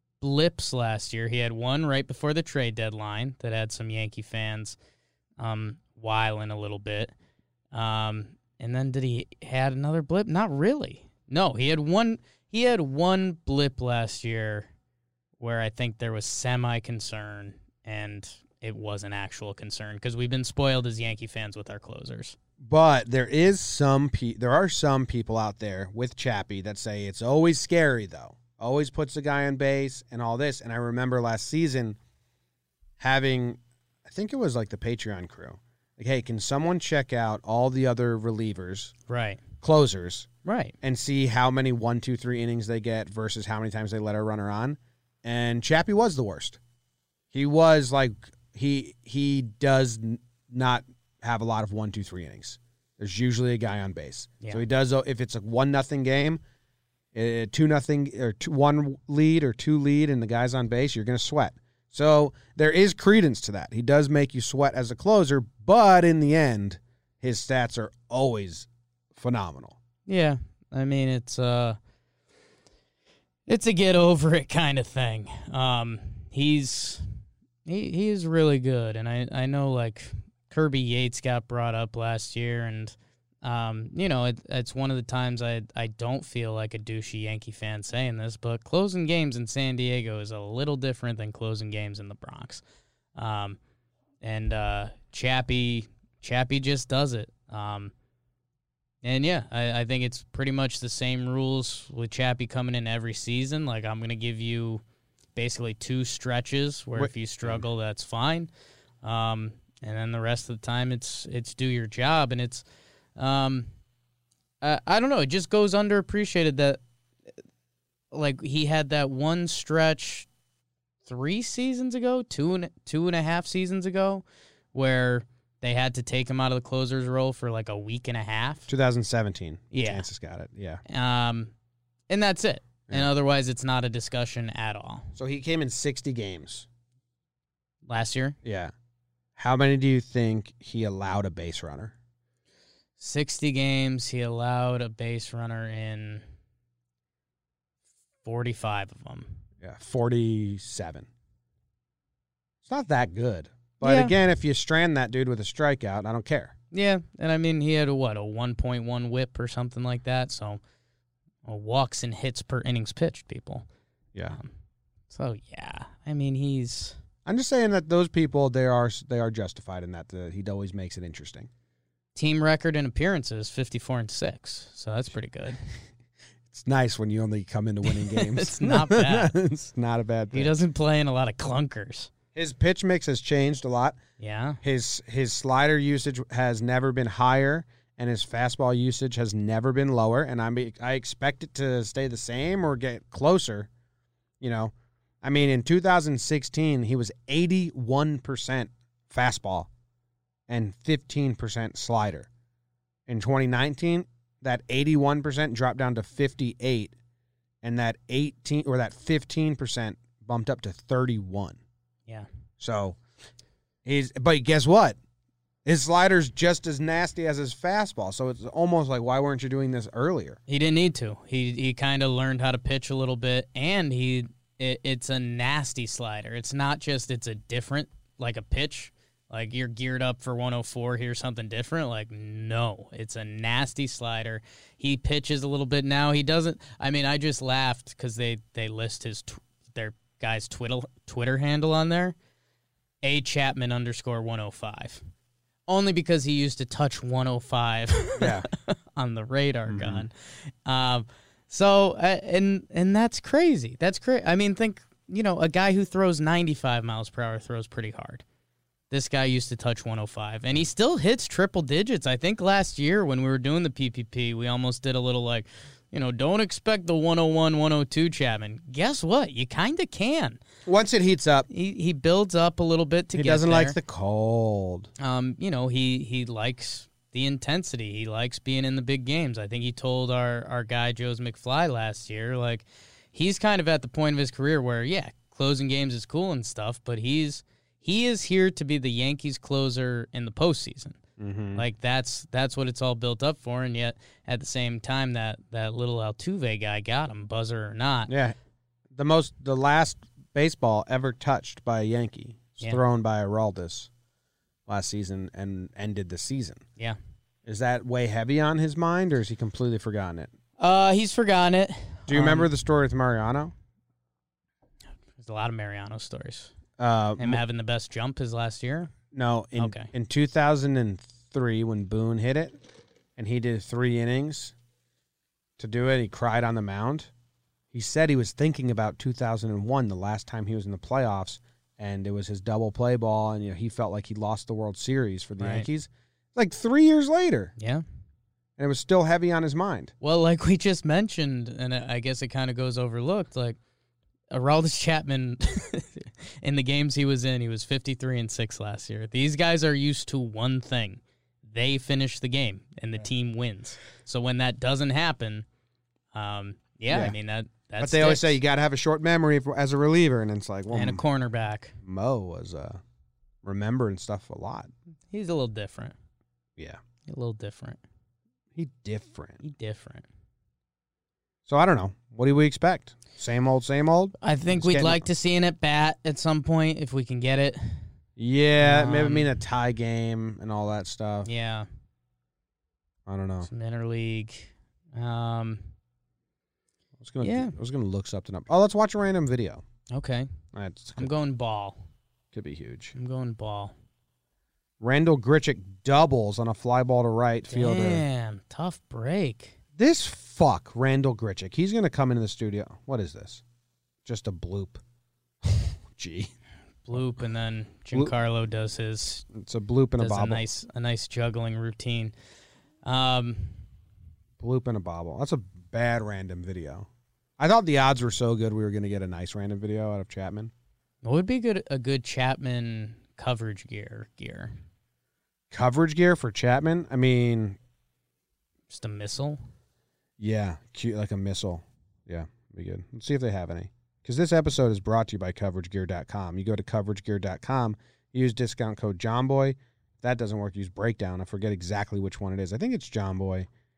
blips last year. He had one right before the trade deadline that had some Yankee fans um whiling a little bit. Um and then did he had another blip? Not really. No, he had one he had one blip last year where I think there was semi concern and it was an actual concern because we've been spoiled as Yankee fans with our closers. But there is some pe- there are some people out there with Chappie that say it's always scary though. always puts the guy on base and all this. And I remember last season having, I think it was like the Patreon crew, like, hey, can someone check out all the other relievers, Right. closers, Right. and see how many one, two, three innings they get versus how many times they let a runner on? And Chappie was the worst. He was like he he does n- not have a lot of one, two, three innings. There's usually a guy on base, so Yeah. he does. uh, If it's a one nothing game, eh, two nothing or two, one lead or two lead, and the guy's on base, you're gonna sweat. So there is credence to that. He does make you sweat as a closer, but in the end, his stats are always phenomenal. Yeah. I mean, it's uh it's a get over it kind of thing. Um he's he he is really good and I I know like Kirby Yates got brought up last year and um you know, it, it's one of the times I I don't feel like a douchey Yankee fan saying this, but closing games in San Diego is a little different than closing games in the Bronx. Um and uh Chappie Chappie just does it. Um and yeah, I, I think it's pretty much the same rules with Chappie coming in every season. Like I'm gonna give you basically two stretches where Wait. if you struggle, that's fine. Um, and then the rest of the time, it's it's do your job, and it's um, I, I don't know. It just goes underappreciated that like he had that one stretch three seasons ago, two and two and a half seasons ago, where they had to take him out of the closer's role for like a week and a half. 2017. Yeah. Chances got it. Yeah. Um, and that's it. And Yeah. otherwise, it's not a discussion at all. So he came in 60 games. Last year, Yeah. How many do you think he allowed a base runner? 60 games, he allowed a base runner in 45 of them. Yeah, 47. It's not that good. But Yeah. again, if you strand that dude with a strikeout, I don't care. Yeah, and I mean, he had a what, a 1.1 whip or something like that. So, uh, walks and hits per innings pitched, people. Yeah. Um, so yeah, I mean, he's I'm just saying that those people they are they are justified in that that he always makes it interesting. team record in appearances, 54 and six. So that's pretty good. It's nice when you only come into winning games. It's not bad. it's not a bad He thing. doesn't play in a lot of clunkers. His pitch mix has changed a lot. Yeah. His his slider usage has never been higher, and his fastball usage has never been lower. And I mean, I expect it to stay the same or get closer. You know, I mean, in 2016 he was 81 percent fastball and 15 percent slider. In 2019, that 81 percent dropped down to 58, and that 18 or that 15 percent bumped up to 31. Yeah. So he's but guess what? His slider's just as nasty as his fastball. So it's almost like why weren't you doing this earlier? He didn't need to. He he kind of learned how to pitch a little bit, and he it, it's a nasty slider. It's not just it's a different like a pitch. Like you're geared up for 104, here's something different. Like no, it's a nasty slider. He pitches a little bit now. He doesn't. I mean, I just laughed because they they list his tw- their guy's Twitter Twitter handle on there, a Chapman underscore 105, only because he used to touch 105 Yeah. on the radar Mm-hmm. gun. Um, so uh, and and that's crazy. That's crazy. I mean, think you know a guy who throws 95 miles per hour throws pretty hard. This guy used to touch 105, and he still hits triple digits. I think last year when we were doing the PPP, we almost did a little like, you know, don't expect the 101, 102 Chapman. Guess what? You kind of can. Once it heats up, He he builds up a little bit to he get doesn't there like the cold. um, you know, he he likes the intensity. He likes being in the big games. I think he told our our guy Joe's McFly last year, like he's kind of at the point of his career where yeah, closing games is cool and stuff, but he's he is here to be the Yankees closer in the postseason. Mm-hmm. Like that's that's what it's all built up for, and yet at the same time that that little Altuve guy got him, buzzer or not. Yeah. The most the last baseball ever touched by a Yankee was Yeah. thrown by Araldis last season and ended the season. Yeah. Is that way heavy on his mind or has he completely forgotten it? Uh, he's forgotten it. Do you Um, remember the story with Mariano? There's a lot of Mariano stories. Uh, Him having the best jump his last year. No, in Okay. in 2003 when Boone hit it and he did 3 innings to do it, he cried on the mound He said he was thinking about 2001, the last time he was in the playoffs, and it was his double play ball, and you know he felt like he lost the World Series for the Right. Yankees. Like three years later, Yeah. and it was still heavy on his mind. Well, like we just mentioned, and I I guess it kind of goes overlooked, like Araldus Chapman in the games he was in, he was 53 and 6 last year. These guys are used to one thing. They finish the game and the team wins. So when that doesn't happen, um, yeah, Yeah. I mean that that's but they always say Mm. you got to have a short memory for, as a reliever, and it's like, well, and a cornerback. Mo was uh, remembering stuff a lot. He's a little different. Yeah, A little different. he different. He different. So I don't know. What do we expect? Same old, same old. I think He's we'd getting- like to see an at bat at some point if we can get it. Yeah, maybe Um, mean a tie game and all that stuff. Yeah. I don't know. Some interleague. Um I was gonna, Yeah. I was gonna look something up. Oh, let's watch a random video. okay. That's I'm could, going ball. could be huge. I'm going ball. Randall Gritchick doubles on a fly ball to right fielder. Damn, tough break. This fuck Randall Gritchick. He's gonna come into the studio. What is this? Just a bloop. Gee, Bloop and then Bloop. Giancarlo does his it's a bloop and a does a bobble. nice a nice juggling routine. Um bloop and a bobble. That's a bad random video. I thought the odds were so good we were gonna get a nice random video out of Chapman. what would be good a good Chapman coverage gear gear? Coverage gear for Chapman. I mean, Just a missile? Yeah, cute like a missile. Yeah, be good. Let's see if they have any. Because this episode is brought to you by CoverageGear.com. You go to CoverageGear.com, use discount code JohnBoy. If that doesn't work, use Breakdown. I forget exactly which one it is. I think it's JohnBoy,